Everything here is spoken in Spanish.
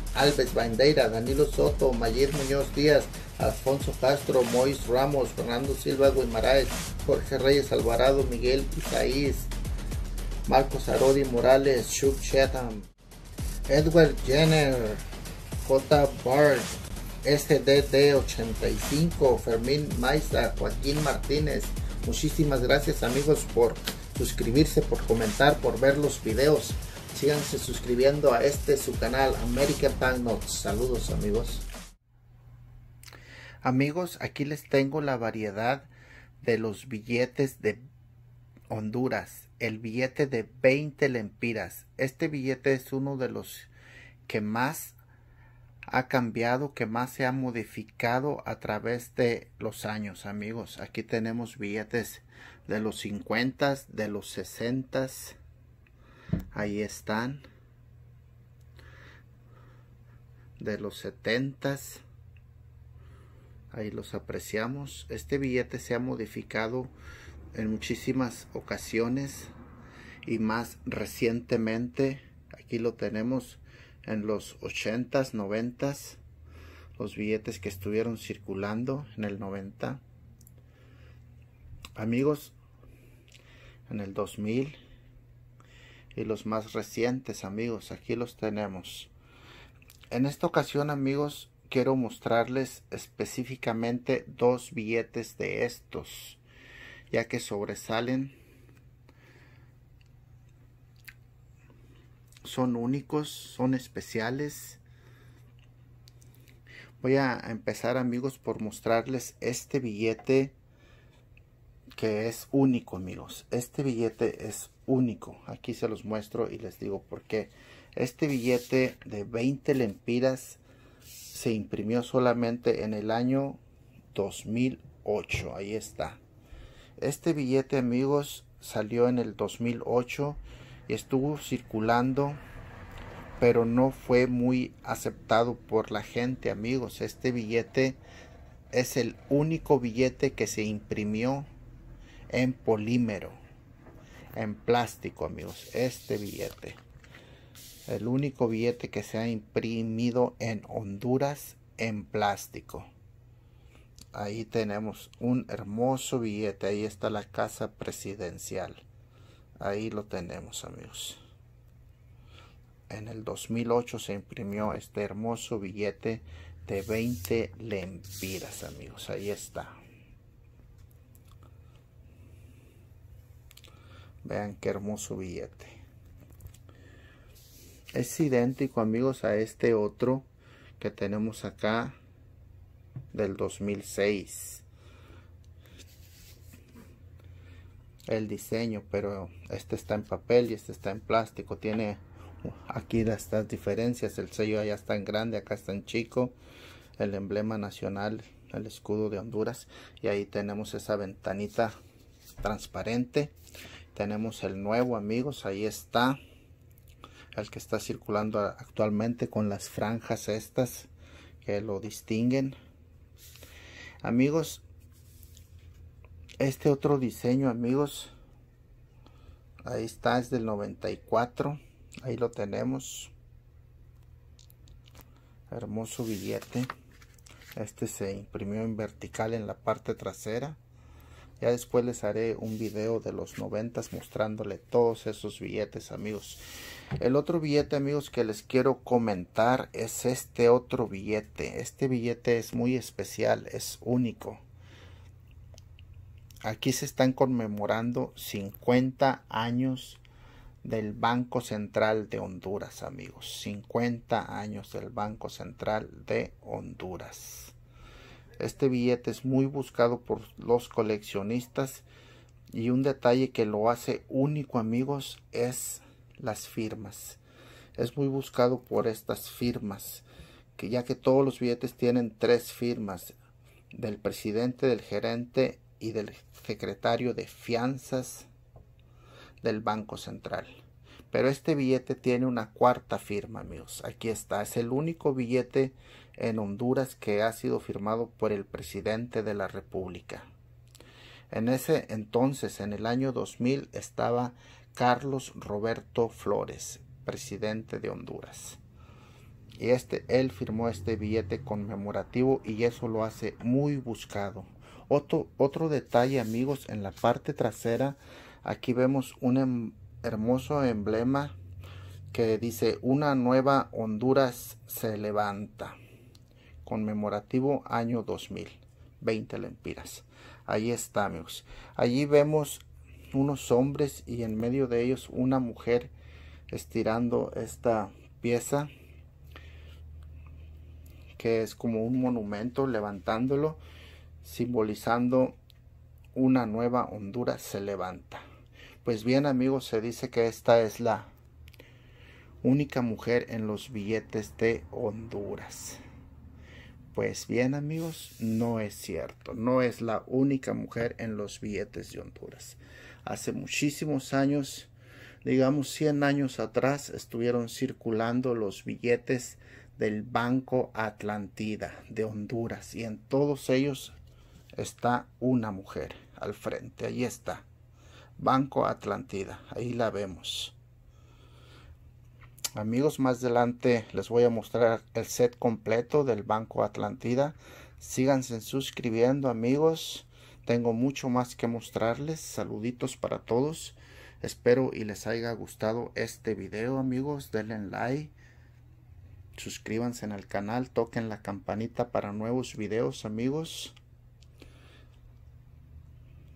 Alves Bandeira, Danilo Soto, Mayir Muñoz Díaz, Alfonso Castro, Mois Ramos, Fernando Silva Guimaraes, Jorge Reyes Alvarado, Miguel Isaías, Marcos Arodi Morales, Shuk Chatham, Edward Jenner, J. Bart, SDD85, Fermín Maiza, Joaquín Martínez. Muchísimas gracias amigos por suscribirse, por comentar, por ver los videos. Síganse suscribiendo a este su canal American Banknotes. Saludos amigos. Amigos, aquí les tengo la variedad de los billetes de Honduras. El billete de 20 lempiras. Este billete es uno de los que más ha cambiado, que más se ha modificado a través de los años, amigos. Aquí tenemos billetes de los 50, de los 60, Ahí están. De los setentas. Ahí los apreciamos. Este billete se ha modificado en muchísimas ocasiones y más recientemente. Aquí lo tenemos en los ochentas, noventas. Los billetes que estuvieron circulando en el 90. Amigos, en el 2000 y los más recientes amigos aquí los tenemos. En esta ocasión amigos quiero mostrarles específicamente dos billetes de estos ya que sobresalen. Son únicos son especiales. Voy a empezar amigos por mostrarles este billete que es único amigos este billete es único. Aquí se los muestro y les digo por qué. Este billete de 20 lempiras se imprimió solamente en el año 2008. Ahí está. Este billete, amigos, salió en el 2008 y estuvo circulando, pero no fue muy aceptado por la gente, amigos. Este billete es el único billete que se imprimió en polímero en plástico, amigos. Este billete. El único billete que se ha imprimido en Honduras en plástico. Ahí tenemos un hermoso billete. Ahí está la casa presidencial. Ahí lo tenemos, amigos. En el 2008 se imprimió este hermoso billete de 20 lempiras, amigos. Ahí está. Vean qué hermoso billete. Es idéntico amigos a este otro que tenemos acá del 2006. El diseño, pero este está en papel y este está en plástico. Tiene aquí estas diferencias. El sello allá está en grande, acá está en chico. El emblema nacional, el escudo de Honduras. Y ahí tenemos esa ventanita transparente tenemos el nuevo amigos ahí está el que está circulando actualmente con las franjas estas que lo distinguen. Amigos este otro diseño amigos ahí está es del 94 ahí lo tenemos. Hermoso billete. Este se imprimió en vertical en la parte trasera ya después les haré un video de los noventas mostrándole todos esos billetes amigos. El otro billete amigos que les quiero comentar es este otro billete. Este billete es muy especial, es único. Aquí se están conmemorando 50 años del Banco Central de Honduras amigos. 50 años del Banco Central de Honduras. Este billete es muy buscado por los coleccionistas y un detalle que lo hace único amigos es las firmas. Es muy buscado por estas firmas, que ya que todos los billetes tienen tres firmas del presidente, del gerente y del secretario de fianzas del Banco Central. Pero este billete tiene una cuarta firma, amigos. Aquí está. Es el único billete en Honduras que ha sido firmado por el presidente de la República. En ese entonces, en el año 2000, estaba Carlos Roberto Flores, presidente de Honduras. Y este, él firmó este billete conmemorativo y eso lo hace muy buscado. Otro, otro detalle, amigos, en la parte trasera, aquí vemos un em, hermoso emblema que dice una nueva Honduras se levanta. Conmemorativo año 2000, 20 lempiras. Ahí está, amigos. Allí vemos unos hombres y en medio de ellos una mujer estirando esta pieza que es como un monumento levantándolo simbolizando una nueva Honduras se levanta. Pues bien amigos, se dice que esta es la única mujer en los billetes de Honduras. Pues bien amigos, no es cierto, no es la única mujer en los billetes de Honduras. Hace muchísimos años, digamos 100 años atrás, estuvieron circulando los billetes del Banco Atlantida de Honduras y en todos ellos está una mujer al frente, ahí está, Banco Atlantida, ahí la vemos. Amigos, más adelante les voy a mostrar el set completo del Banco Atlantida. Síganse suscribiendo, amigos. Tengo mucho más que mostrarles. Saluditos para todos. Espero y les haya gustado este video, amigos. Denle like. Suscríbanse en el canal. Toquen la campanita para nuevos videos, amigos.